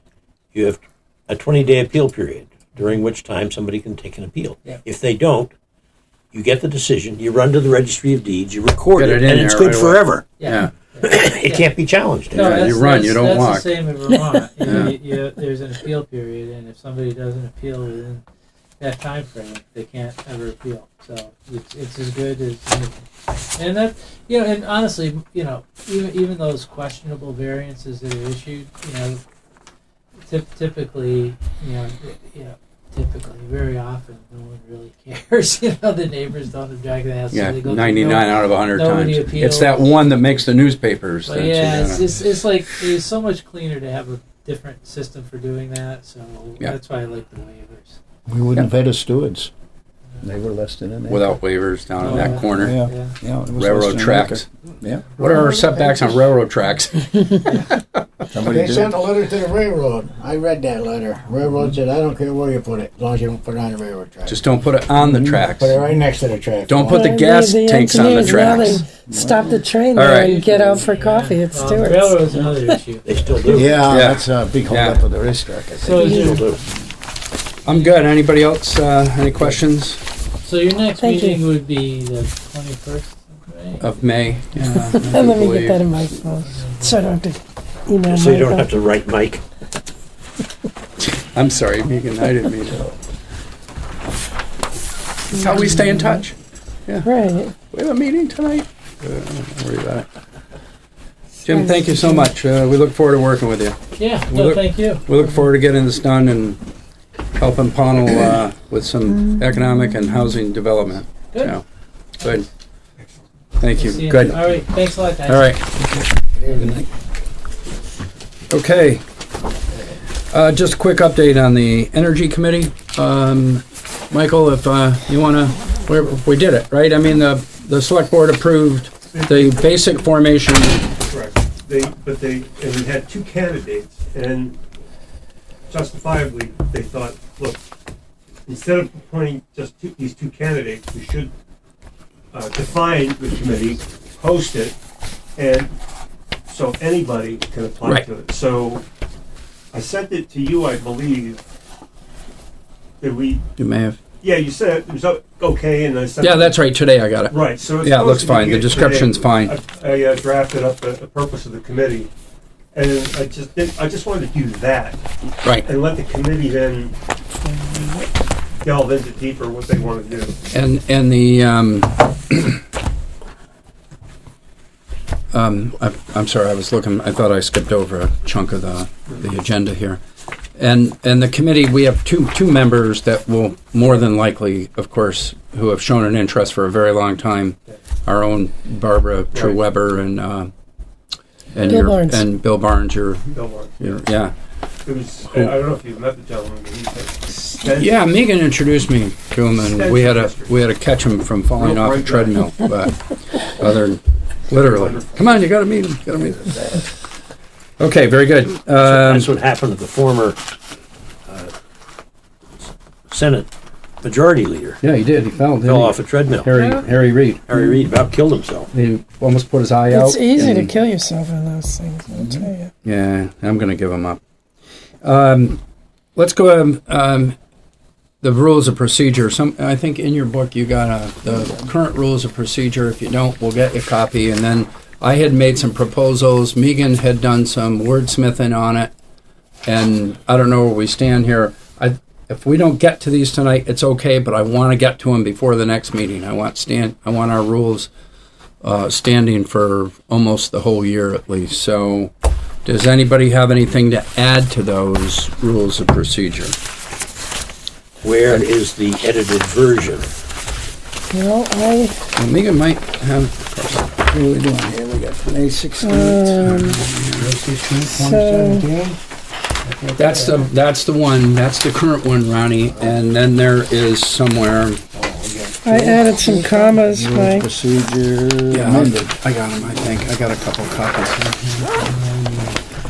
you have a 20-day appeal period during which time somebody can take an appeal. Yeah. If they don't, you get the decision, you run to the registry of deeds, you record Get it, it in and it's there good right away. forever. Yeah. it can't be challenged. No, Yeah, that's, you run, you that's- don't that's walk. the same in Vermont. You know, Yeah. you, you, there's an appeal period, and if somebody doesn't appeal within that time frame, they can't ever appeal. So it's, it's as good as anything. And that, you know, and honestly, you know, even even those questionable variances that are issued, you know, typ- typically, you know, you know, typically, very often, no one really cares. you know, the neighbors don't object, and that's Yeah. so they go through no- 99 out of 100 nobody times. appeals. It's that one that makes the newspapers. But that's, yeah, you it's, know. it's, it's like it's so much cleaner to have a different system for doing that. So Yeah. that's why I like the waivers. We wouldn't have had a Stewart's. They were less than an acre. Without waivers down in Oh, that yeah. corner. Yeah. Yeah. Yeah, it was less than Railroad an tracks. acre. Yeah. What are our setbacks on railroad tracks? Somebody They did. sent a letter to the railroad. I read that letter. Railroad said, I don't care where you put it, as long as you don't put it on the railroad track. Just don't put it on the tracks. Put it right next to the track. Don't put the Well, gas the tanks on the engineers, now tracks. they Stop the train All there right. and get out for coffee at Uh, Um, Stewart's. railroad's another issue. They still do. Yeah, Yeah. that's a big Yeah. holdup of the racetrack, I think. So, is Still your, do. I'm good. Anybody else? Uh, any questions so your next Thank you. meeting would be the twenty first, right? of May? Uh, I And let me believe. get that in my phone, so I don't have to email So you don't have Michael. to write Mike. I'm sorry, Megan. I didn't mean to. That's how we stay in touch. Right. We have a meeting tonight. Uh, don't worry about it. Jim, thank you so much. Uh, we look forward to working with you. Yeah. We No, look- thank you. We look forward to getting this done and helping Pownell uh, with some economic and housing development. Good. So, good. Thank See you. you. Good. All right. Thanks a lot, guys. All right. Okay. Uh, just a quick update on the Energy Committee. Um, Michael, if uh, you want to, we, we did it, right? I mean, the, the Select Board approved the basic formation. Correct. They, but they, and we had two candidates, and justifiably, they thought, look, instead of appointing just two, these two candidates, we should uh, define the committee, host it, and so anybody can apply Right. to it. So I sent it to you, I believe. Did we? You may have. Yeah, you said it was o- okay, and I sent. Yeah, that's right. Today I got it. Right, so it's Yeah, it supposed looks to be fine. The good today. description's fine. I I, uh, drafted up the, the purpose of the committee, and I just did, I just wanted to do that Right. and let the committee then delve into deeper what they want to do. And, and the, um, um, I, I'm sorry, I was looking, I thought I skipped over a chunk of the, the agenda here. And, and the committee, we have two, two members that will more than likely, of course, who have shown an interest for a very long time. Our own Barbara Trueweber and, uh, and Bill your, Barnes. and Bill Barnes, your, Don't worry. your, yeah. It was, I I don't know if you've met the gentleman, but he's extensive. Yeah, Megan introduced me to him, and we had a we had to catch him from falling Real off a bright guy. treadmill. But other, than literally, come on, you got to meet him. You got to meet him. Okay, very good. Um, That's what happened to the former uh, Senate Majority Leader. yeah, he did. He fell. didn't Fell he? off a treadmill. Harry Harry Reid. Harry Reid about killed himself. He almost put his eye out. It's easy and- to Mm-hmm. kill yourself in those things, I'll tell you. Yeah, I'm going to give him up. Um, let's go. Um, um, the rules of procedure. Some, I think, in your book, you got a, the current rules of procedure. If you don't, we'll get you a copy. And then I had made some proposals. Megan had done some wordsmithing on it, and I don't know where we stand here. I, if we don't get to these tonight, it's okay. But I want to get to them before the next meeting. I want stand. I want our rules uh, standing for almost the whole year at least. So. Does anybody have anything to add to those rules of procedure? Where is the edited version? Well, I, Well, Megan might have. What are we doing here? We got May Uh, sixteenth. um, so, That's the that's the one. That's the current one, Ronnie. And then there is somewhere. I added some commas, Mike. Procedure Yeah, amended. I got them. I think I got a couple copies. Here.